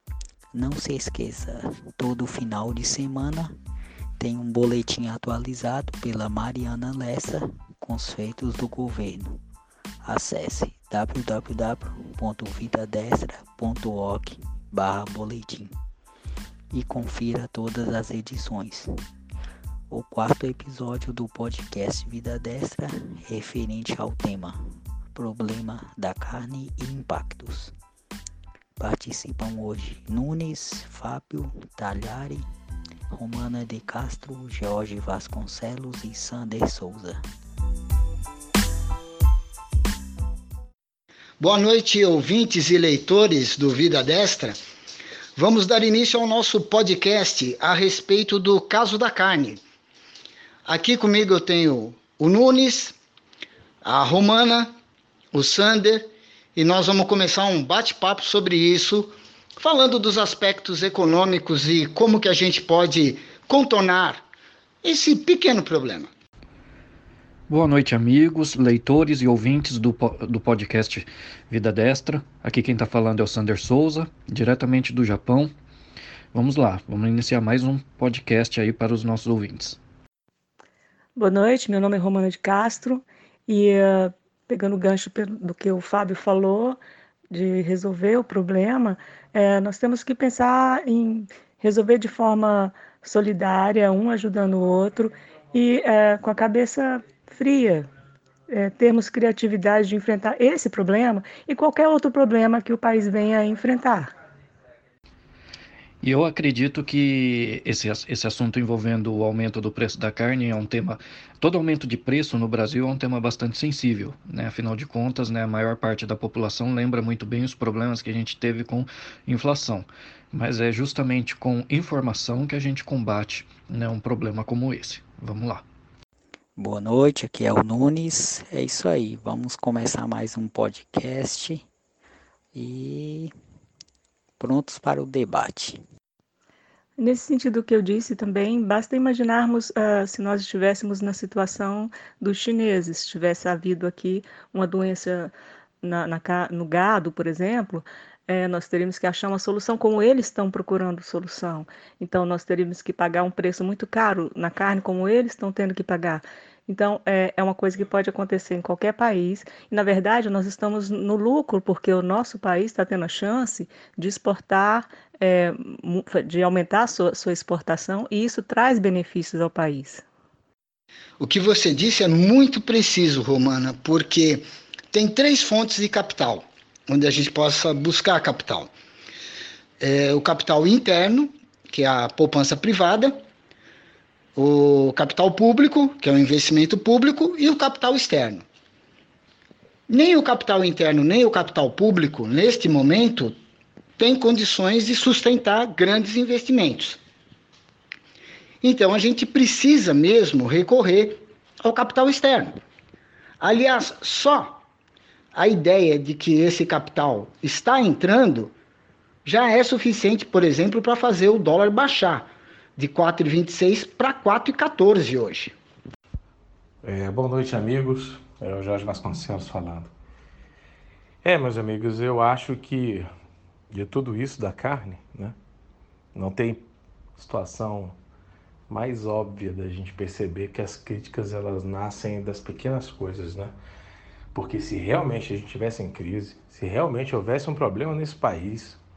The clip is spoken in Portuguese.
Não se esqueça, todo final de semana tem um boletim atualizado pela Mariana Lessa com os feitos do governo. Acesse www.vidadestra.org/boletim e confira todas as edições o quarto episódio do podcast Vida Destra referente ao tema Problema da carne e impactos. Participam hoje Nunes, Fábio, Talhari, Romana de Castro, Jorge Vasconcelos e Sander Souza. Boa noite, ouvintes e leitores do Vida Destra. Vamos dar início ao nosso podcast a respeito do caso da carne Aqui comigo eu tenho o Nunes, a Romana, o Sander, e nós vamos começar um bate-papo sobre isso, falando dos aspectos econômicos e como que a gente pode contornar esse pequeno problema. Boa noite, amigos, leitores e ouvintes do, do podcast Vida Destra. Aqui quem está falando é o Sander Souza, diretamente do Japão. Vamos lá, vamos iniciar mais um podcast aí para os nossos ouvintes. Boa noite, meu nome é Romana de Castro e uh, pegando o gancho do que o Fábio falou de resolver o problema, é, nós temos que pensar em resolver de forma solidária, um ajudando o outro e é, com a cabeça fria, é, termos criatividade de enfrentar esse problema e qualquer outro problema que o país venha a enfrentar. E eu acredito que esse, esse assunto envolvendo o aumento do preço da carne é um tema. Todo aumento de preço no Brasil é um tema bastante sensível, né? Afinal de contas, né, a maior parte da população lembra muito bem os problemas que a gente teve com inflação. Mas é justamente com informação que a gente combate né, um problema como esse. Vamos lá. Boa noite, aqui é o Nunes. É isso aí, vamos começar mais um podcast. E prontos para o debate. Nesse sentido que eu disse também, basta imaginarmos uh, se nós estivéssemos na situação dos chineses, tivesse havido aqui uma doença na, na, no gado, por exemplo, é, nós teríamos que achar uma solução como eles estão procurando solução. Então, nós teríamos que pagar um preço muito caro na carne, como eles estão tendo que pagar. Então, é, é uma coisa que pode acontecer em qualquer país. E, na verdade, nós estamos no lucro, porque o nosso país está tendo a chance de exportar, é, de aumentar a sua, sua exportação, e isso traz benefícios ao país. O que você disse é muito preciso, Romana, porque tem três fontes de capital, onde a gente possa buscar capital. É, o capital interno, que é a poupança privada, o capital público, que é o investimento público, e o capital externo. Nem o capital interno, nem o capital público, neste momento, tem condições de sustentar grandes investimentos. Então, a gente precisa mesmo recorrer ao capital externo. Aliás, só a ideia de que esse capital está entrando já é suficiente, por exemplo, para fazer o dólar baixar de 4,26 para 4,14 hoje. É, boa noite, amigos. É o Jorge Vasconcelos falando. É, meus amigos, eu acho que de tudo isso da carne, né, não tem situação mais óbvia da gente perceber que as críticas elas nascem das pequenas coisas, né? Porque se realmente a gente tivesse em crise, se realmente houvesse um problema nesse país,